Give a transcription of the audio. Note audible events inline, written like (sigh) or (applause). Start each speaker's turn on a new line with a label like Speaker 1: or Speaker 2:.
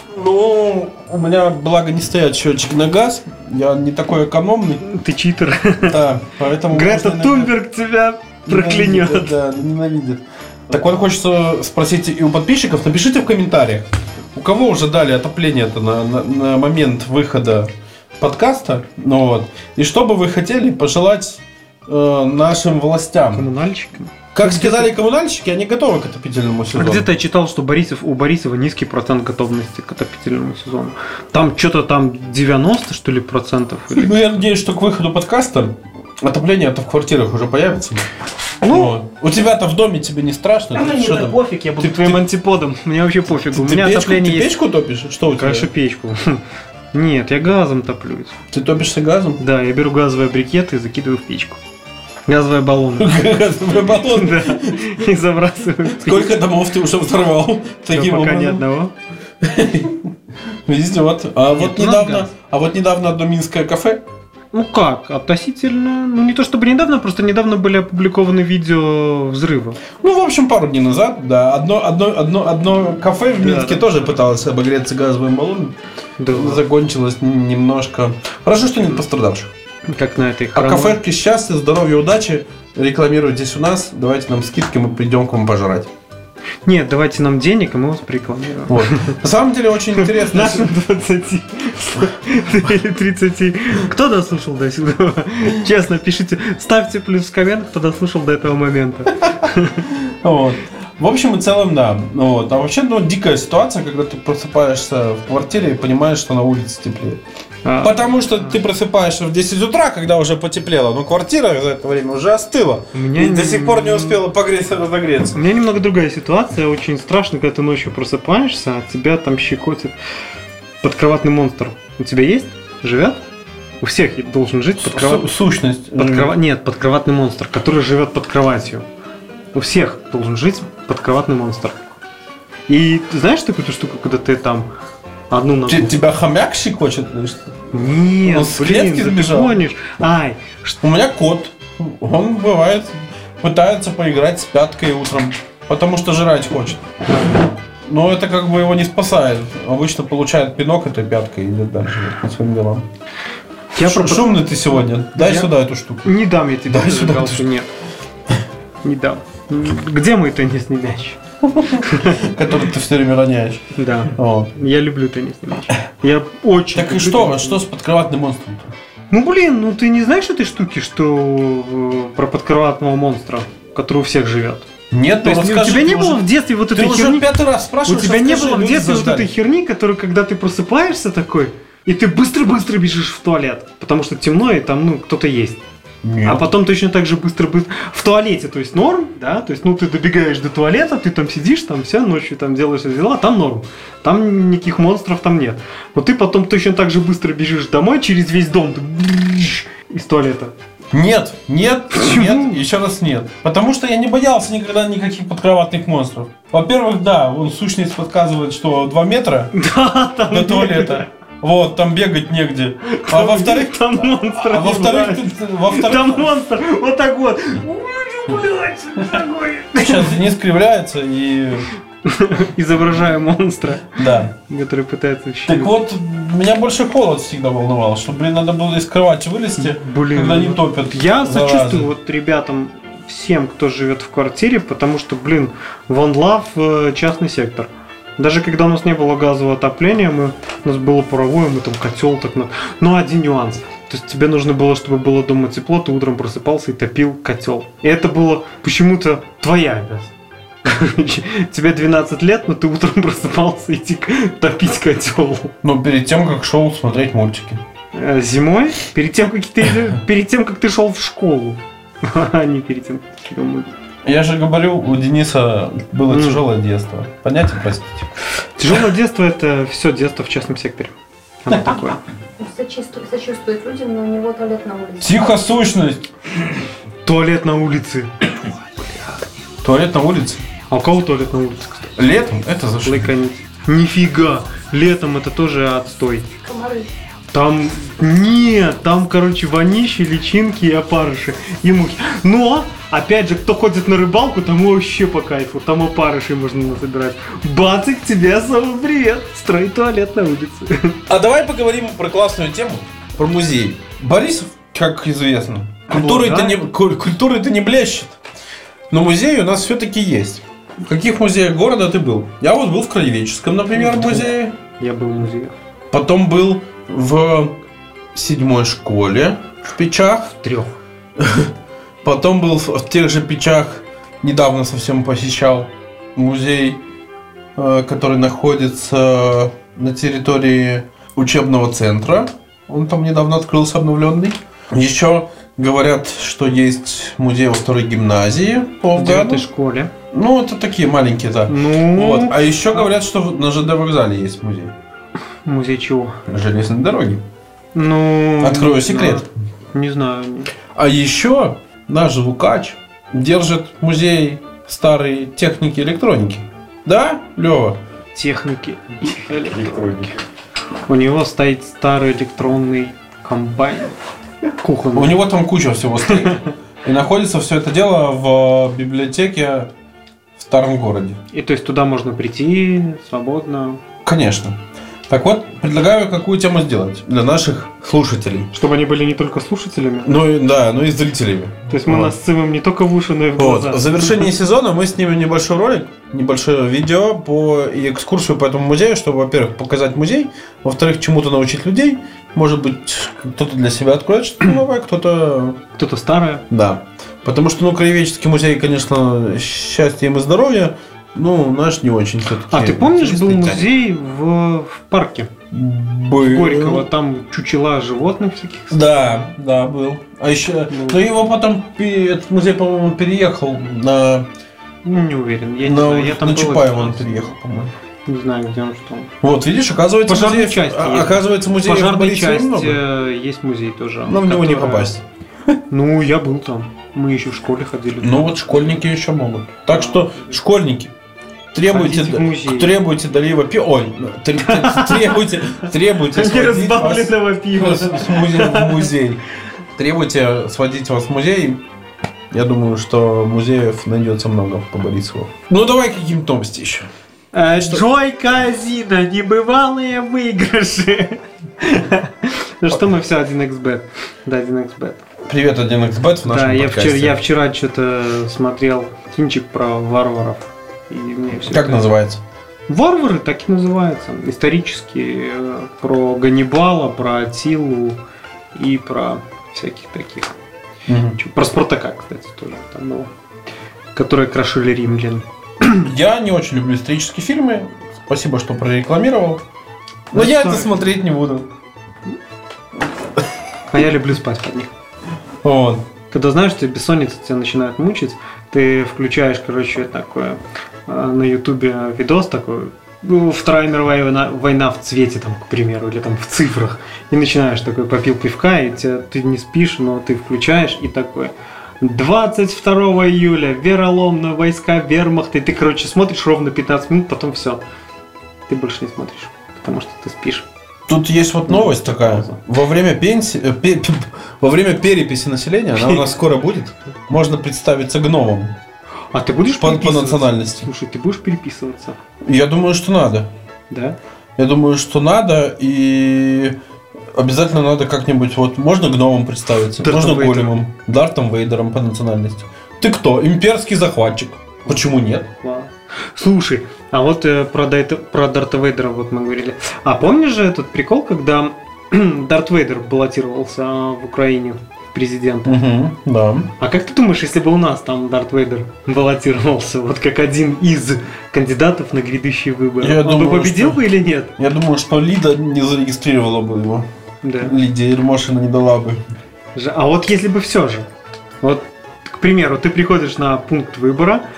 Speaker 1: Ну, у меня, благо, не стоят счетчики на газ. Я не такой экономный.
Speaker 2: Ты читер.
Speaker 1: (laughs) Да, поэтому... можно
Speaker 2: Грета
Speaker 1: иногда-
Speaker 2: Тунберг тебя проклянет.
Speaker 1: Да, ненавидит. Так вот, хочется спросить и у подписчиков, напишите в комментариях, у кого уже дали отопление-то на, на- на момент выхода подкаста, ну вот, и что бы вы хотели пожелать э, нашим властям.
Speaker 2: Коммунальщиком.
Speaker 1: Как сказали коммунальщики, они готовы к отопительному
Speaker 2: А
Speaker 1: сезону.
Speaker 2: где-то я читал, что Борисов, у Борисова низкий процент готовности к отопительному сезону. Там что-то там 90, что ли, процентов. или-
Speaker 1: Ну, (laughs) я надеюсь, что к выходу подкаста отопление-то в квартирах уже появится. Ну, у тебя-то в доме тебе не страшно? ты что там?
Speaker 2: пофиг, я буду
Speaker 1: Ты-
Speaker 2: твоим
Speaker 1: ты-
Speaker 2: антиподом. Мне вообще пофиг. У
Speaker 1: Ты
Speaker 2: меня
Speaker 1: печку-
Speaker 2: отопление
Speaker 1: ты
Speaker 2: есть.
Speaker 1: печку топишь? Что у тебя?
Speaker 2: Конечно, печку. (laughs) Нет, я газом топлюсь.
Speaker 1: Ты топишься газом?
Speaker 2: Да, я беру газовые брикеты и закидываю в печку. Газовые баллоны.
Speaker 1: Газовый баллон.
Speaker 2: Да, и забрасываю. в печку.
Speaker 1: Сколько домов ты уже взорвал таким
Speaker 2: Пока ни
Speaker 1: образом?
Speaker 2: одного.
Speaker 1: Видите, вот. А
Speaker 2: Нет,
Speaker 1: вот
Speaker 2: у нас
Speaker 1: недавно,
Speaker 2: газ.
Speaker 1: а вот недавно одно минское кафе.
Speaker 2: Ну как, относительно, ну не то чтобы недавно, просто недавно были опубликованы видео взрыва.
Speaker 1: Ну, в общем, пару дней назад, да, одно, одно, одно, одно кафе в
Speaker 2: Да,
Speaker 1: Минске
Speaker 2: да.
Speaker 1: тоже пыталось обогреться газовым баллоном.
Speaker 2: Да.
Speaker 1: Закончилось н- немножко. Хорошо, что нет пострадавших.
Speaker 2: Как на этой
Speaker 1: А
Speaker 2: хромой-
Speaker 1: кафешки счастья, здоровья, удачи. Рекламируйтесь у нас. Давайте нам скидки, мы придем к вам пожрать.
Speaker 2: Нет, давайте нам денег, и мы вас порекламируем.
Speaker 1: Вот. На самом деле очень
Speaker 2: (laughs)
Speaker 1: интересно.
Speaker 2: Нашим 20 (laughs) или 30. Кто дослушал до сюда? Честно, пишите, ставьте плюс в коммент, кто дослушал до этого момента.
Speaker 1: Вот. В общем и целом, да. Ну Вот. А вообще, ну, дикая ситуация, когда ты просыпаешься в квартире и понимаешь, что на улице теплее.
Speaker 2: А,
Speaker 1: Потому что ты просыпаешься в 10 утра, когда уже потеплело, но квартира за это время уже остыла.
Speaker 2: У меня
Speaker 1: и до
Speaker 2: не-
Speaker 1: сих пор не успела погреться, разогреться.
Speaker 2: У меня немного другая ситуация. Очень страшно, когда ты ночью просыпаешься, а тебя там щекотит подкроватный монстр. У тебя есть? Живет? У всех должен жить подкроватный
Speaker 1: Сущность.
Speaker 2: Подкрова... Нет, подкроватный монстр, который живет под кроватью. У всех должен жить подкроватный монстр. И ты знаешь такую эту штуку, когда ты там одну ногу...
Speaker 1: Те- Тебя хомяк щекочет? или что?
Speaker 2: Нет,
Speaker 1: Он с
Speaker 2: блин,
Speaker 1: клетки
Speaker 2: да ты
Speaker 1: сбежал?
Speaker 2: гонишь. Ай, ш-
Speaker 1: У меня кот. Он бывает, пытается поиграть с пяткой утром, потому что жрать хочет. Но это как бы его не спасает. Обычно получает пинок этой пяткой и идет дальше по своим делам.
Speaker 2: я
Speaker 1: Ш-
Speaker 2: про...
Speaker 1: Шумный ты сегодня. Дай
Speaker 2: Я-
Speaker 1: сюда эту штуку.
Speaker 2: Не дам я тебе
Speaker 1: Дай
Speaker 2: даже
Speaker 1: сюда эту
Speaker 2: галку,
Speaker 1: штуку.
Speaker 2: нет. Не дам. Где мой теннисный мяч?
Speaker 1: Которую ты все время роняешь.
Speaker 2: Да.
Speaker 1: Вот.
Speaker 2: Я люблю теннисный мяч. Я очень
Speaker 1: Так и
Speaker 2: люблю
Speaker 1: что? А
Speaker 2: теннисный
Speaker 1: Что
Speaker 2: мяч.
Speaker 1: с подкроватным монстром? -то?
Speaker 2: Ну блин, ну ты не знаешь этой штуки, что э, про подкроватного монстра, который у всех живет?
Speaker 1: Нет,
Speaker 2: То
Speaker 1: ну
Speaker 2: есть
Speaker 1: расскажи,
Speaker 2: у тебя не
Speaker 1: ты уже-
Speaker 2: было в детстве вот
Speaker 1: Ты
Speaker 2: этой
Speaker 1: уже
Speaker 2: херни?
Speaker 1: пятый раз
Speaker 2: У
Speaker 1: спрашиваешь.
Speaker 2: тебя не
Speaker 1: расскажи,
Speaker 2: было в
Speaker 1: люди
Speaker 2: детстве ну, вот
Speaker 1: заждали.
Speaker 2: этой херни, которую когда ты просыпаешься такой, и ты быстро-быстро бежишь в туалет, потому что темно, и там, ну, кто-то есть.
Speaker 1: Нет.
Speaker 2: А потом точно так же быстро-быстро... В туалете, то есть норм, да? То есть, ну, ты добегаешь до туалета, ты там сидишь, там все, ночью там делаешь эти дела, там норм. Там никаких монстров там нет. Но ты потом точно так же быстро бежишь домой через весь дом ты брррррррррррр из туалета.
Speaker 1: Нет, нет,
Speaker 2: Почему?
Speaker 1: нет, еще раз нет. Потому что я не боялся никогда никаких подкроватных монстров. Во-первых, да, он сущность подсказывает, что 2 метра
Speaker 2: Да, там
Speaker 1: до
Speaker 2: нет.
Speaker 1: туалета. Вот, там бегать негде. А
Speaker 2: Там-
Speaker 1: во-вторых,
Speaker 2: там монстры.
Speaker 1: а во-вторых,
Speaker 2: обижают.
Speaker 1: ты- во-вторых,
Speaker 2: Там монстр, вот так вот. Блядь, вот такой.
Speaker 1: сейчас Денис кривляется и...
Speaker 2: Изображаю монстра,
Speaker 1: Да.
Speaker 2: который пытается щит.
Speaker 1: Так вот, меня больше холод всегда волновал, что, блин, надо было из кровати вылезти,
Speaker 2: Блин,
Speaker 1: когда не
Speaker 2: ну,
Speaker 1: топят.
Speaker 2: Я
Speaker 1: заразы.
Speaker 2: сочувствую вот ребятам, всем, кто живет в квартире, потому что, блин, One Love э, частный сектор. Даже когда у нас не было газового отопления, мы, у нас было паровое, мы там котел так... на- Но один нюанс. То есть тебе нужно было, чтобы было дома тепло, ты утром просыпался и топил котел. И это было почему-то твоя обязанность. Короче, (laughs) Тебе 12 лет, но ты утром (laughs) просыпался и идти к- топить котел.
Speaker 1: Но перед тем, как шел смотреть мультики.
Speaker 2: Э, Зимой? (laughs) Перед тем, как ты, перед тем, как ты шел в школу. А не перед тем, как ты шел в
Speaker 1: Я же говорю, у Дениса было
Speaker 2: Мгм.
Speaker 1: тяжелое детство. Понятие, простите.
Speaker 2: Тяжелое детство это все детство в частном секторе. Оно такое.
Speaker 3: Сочувствует, сочувствует людям, но у него туалет на улице.
Speaker 1: Психосущность.
Speaker 2: Туалет на улице.
Speaker 1: Туалет на улице.
Speaker 2: А у кого туалет на улице, кстати?
Speaker 1: Летом это за
Speaker 2: Лайканить. Нифига. Летом это тоже отстой.
Speaker 3: Комары.
Speaker 2: Там нет, там, короче, вонищи, личинки и опарыши. И мухи. Но, а опять же, кто ходит на рыбалку, тому вообще по кайфу. Там опарыши можно насобирать. Бацик, тебе особый привет. Строй туалет на улице.
Speaker 1: А давай поговорим про классную тему, про музей. Ну Борисов, как известно, культурой-то
Speaker 2: да.
Speaker 1: не, куль- культурой-то не блещет. Но музей у нас все-таки есть. В каких музеях города ты был? Я вот был в Краеведческом, например, музее.
Speaker 2: Я был в музее.
Speaker 1: Потом был в седьмой школе в Печах.
Speaker 2: Трех.
Speaker 1: Потом был в, в тех же Печах. Недавно совсем посещал музей, э, который находится на территории учебного центра. Он там недавно открылся, обновленный. Еще говорят, что есть музей во второй гимназии по
Speaker 2: В девятой
Speaker 1: Афгану.
Speaker 2: школе.
Speaker 1: Ну, это такие маленькие, да.
Speaker 2: Ну,
Speaker 1: Вот. А еще говорят, что в- на ЖД вокзале есть музей
Speaker 2: музей чего?
Speaker 1: железной дороги.
Speaker 2: Ну...
Speaker 1: Открою
Speaker 2: не
Speaker 1: секрет.
Speaker 2: знаю. Не знаю.
Speaker 1: А еще наш Лукач держит музей старой техники и электроники. Да, Лева?
Speaker 2: Техники. У него стоит старый электронный комбайн. Кухонный.
Speaker 1: У него там куча всего стоит. И находится все это дело в э, библиотеке в старом городе.
Speaker 2: И то есть туда можно прийти свободно.
Speaker 1: Конечно. Так вот, предлагаю какую тему сделать для наших слушателей.
Speaker 2: Чтобы они были не только слушателями.
Speaker 1: Ну и- да, ну и зрителями.
Speaker 2: То есть мы
Speaker 1: Вот.
Speaker 2: нас сцимаем не только в уши, но и в
Speaker 1: Вот.
Speaker 2: глаза.
Speaker 1: В завершении сезона мы снимем небольшой ролик, небольшое видео по и экскурсию по этому музею, чтобы, во-первых, показать музей, во-вторых, чему-то научить людей. Может быть, кто-то для себя откроет что-то новое, кто-то...
Speaker 2: Кто-то старое.
Speaker 1: Да. Потому что, ну, краеведческий музей, конечно, счастье им и здоровье, ну, наш не очень все-таки.
Speaker 2: А ты помнишь, был музей в, в парке
Speaker 1: Был.
Speaker 2: Горького? Там чучела животных всяких.
Speaker 1: Да, да, был. А еще...
Speaker 2: Ну.
Speaker 1: Ну, его потом... пе- Этот музей, по-моему, переехал на...
Speaker 2: Ну, Не уверен. Я не
Speaker 1: на,
Speaker 2: знаю. Я там
Speaker 1: на
Speaker 2: был
Speaker 1: Чапаева он
Speaker 2: один раз.
Speaker 1: перееехал, по-моему.
Speaker 2: Не знаю, где он что. он.
Speaker 1: Вот, видишь, оказывается,
Speaker 2: Пожарной
Speaker 1: музеев-
Speaker 2: части
Speaker 1: а-
Speaker 2: есть.
Speaker 1: оказывается музей
Speaker 2: Пожарной части э, есть музей тоже.
Speaker 1: но в него не
Speaker 2: которая-
Speaker 1: попасть.
Speaker 2: Ну, я был там. Мы еще в школе ходили.
Speaker 1: Ну вот школьники еще могут. Так что школьники требуйте,
Speaker 2: Ходите в музей.
Speaker 1: требуйте Далиева пи- ой, ну, тр-
Speaker 2: (laughs)
Speaker 1: тр- требуйте, требуйте сводить вас с- с музе- в музей. Требуйте сводить вас в музей. Я думаю, что музеев найдется много по Борисову. Ну давай какие-нибудь новости еще.
Speaker 2: Э, Джой Казино, небывалые выигрыши. Ну что мы все 1xbet. Да, 1xbet.
Speaker 1: Привет, 1xbet в нашем
Speaker 2: Да, я
Speaker 1: подкасте.
Speaker 2: вчера, я вчера что-то смотрел кинчик про варваров. И мне все
Speaker 1: Как называется?
Speaker 2: Варвары так и называются. Исторические. э, Про Ганнибала, про Атилу и про всяких таких.
Speaker 1: Мгм.
Speaker 2: Про Спартака, кстати, тоже там было. Которые крошили римлян.
Speaker 1: Я не очень люблю исторические фильмы. Спасибо, что прорекламировал. Но
Speaker 2: Ну
Speaker 1: я
Speaker 2: что?
Speaker 1: это смотреть не буду.
Speaker 2: А я люблю спать под них.
Speaker 1: Вот.
Speaker 2: Когда знаешь, что бессонница тебя начинает мучить, ты включаешь, короче, такое э, на Ютубе видос такой, ну, Вторая мировая война, война в цвете, там, к примеру, или там в цифрах. И начинаешь такой, попил пивка, и тебя, ты не спишь, но ты включаешь, и такой, 22 июля, вероломно, войска вермахта, и ты, короче, смотришь ровно 15 минут, потом все. Ты больше не смотришь, потому что ты спишь.
Speaker 1: Тут есть вот новость
Speaker 2: Ну,
Speaker 1: такая. Во время пенсии, э, пе- (laughs) пе- во время переписи населения, она у нас скоро будет, можно представиться гномом.
Speaker 2: А ты будешь
Speaker 1: По- по
Speaker 2: переписываться?
Speaker 1: национальности.
Speaker 2: Слушай, ты будешь переписываться,
Speaker 1: Я думаю, что надо.
Speaker 2: да?
Speaker 1: Я думаю, что надо и обязательно надо как-нибудь вот можно гномом представиться,
Speaker 2: Дартом
Speaker 1: можно
Speaker 2: Вейдером.
Speaker 1: големом, Дартом Вейдером по национальности. Ты кто? Имперский захватчик. Почему нет?
Speaker 2: Класс. Слушай, а вот э, про, Дайта- про Дарта Вейдера вот мы говорили. А помнишь же этот прикол, когда (clears throat) Дарт Вейдер баллотировался а, в Украине в президенты?
Speaker 1: Мгм, да.
Speaker 2: А как ты думаешь, если бы у нас там Дарт Вейдер баллотировался вот как один из кандидатов на грядущие выборы,
Speaker 1: Я
Speaker 2: он бы
Speaker 1: думаю,
Speaker 2: победил
Speaker 1: что-
Speaker 2: бы или нет?
Speaker 1: Я думаю, что Лида не зарегистрировала бы его.
Speaker 2: Да.
Speaker 1: Лидия Ермошина не дала бы.
Speaker 2: Ж- А вот если бы все же, вот к примеру, ты приходишь на пункт выбора,